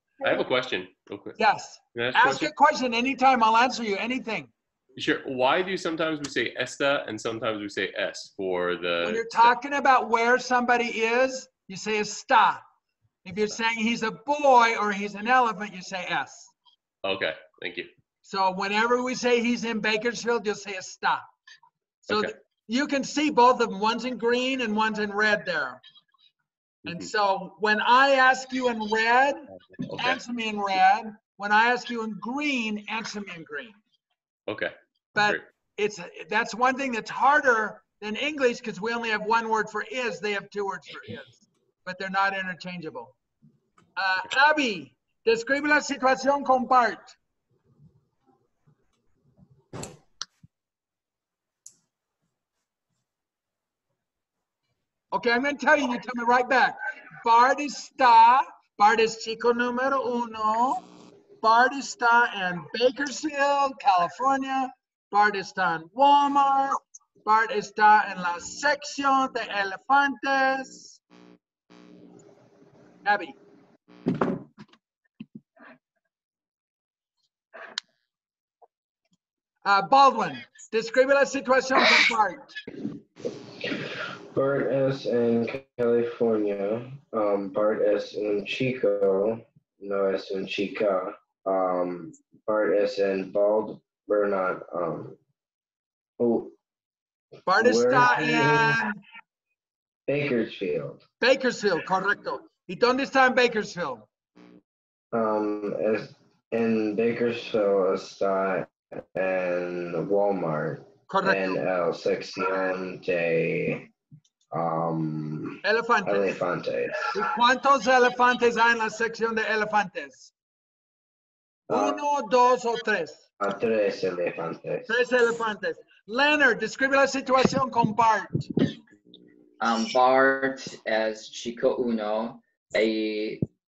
I have a question. quick. Yes. Ask question? a question anytime. I'll answer you anything. Sure. Why do sometimes we say esta and sometimes we say s for the? When you're talking about where somebody is, you say está. If you're saying he's a boy or he's an elephant, you say s. Okay, thank you. So whenever we say he's in Bakersfield, you'll say está. So Okay. you can see both of them. One's in green and one's in red there. And Mhm. so when I ask you in red, Okay. answer me in red. When I ask you in green, answer me in green. Okay. But Great. it's that's one thing that's harder than English because we only have one word for is. They have two words for is, but they're not interchangeable. Uh, Abby, describe la situación con Bart. Okay, I'm gonna tell you, you tell me right back. Bart está, Bart es chico número uno. Bart está en Bakersfield, California. Bart está en Walmart. Bart está en la sección de elefantes. Abby. Uh, Baldwin, describe la situación con Bart. Bart es en California. Um, Bart es un chico, no es un chica. Um, Bart es en Bald Bernard. Um, oh, Bart Where está is he? en Bakersfield. Bakersfield, correcto. ¿Y dónde está en Bakersfield? Um, es en Bakersfield está en Walmart. Correcto. En el sección de um, Elefantes. elefantes. ¿Y cuántos elefantes hay en la sección de elefantes? Ah, Uno, dos o tres. a tres elefantes. Tres elefantes. Leonard, describe la situación con Bart. Um, Bart es chico uno. Y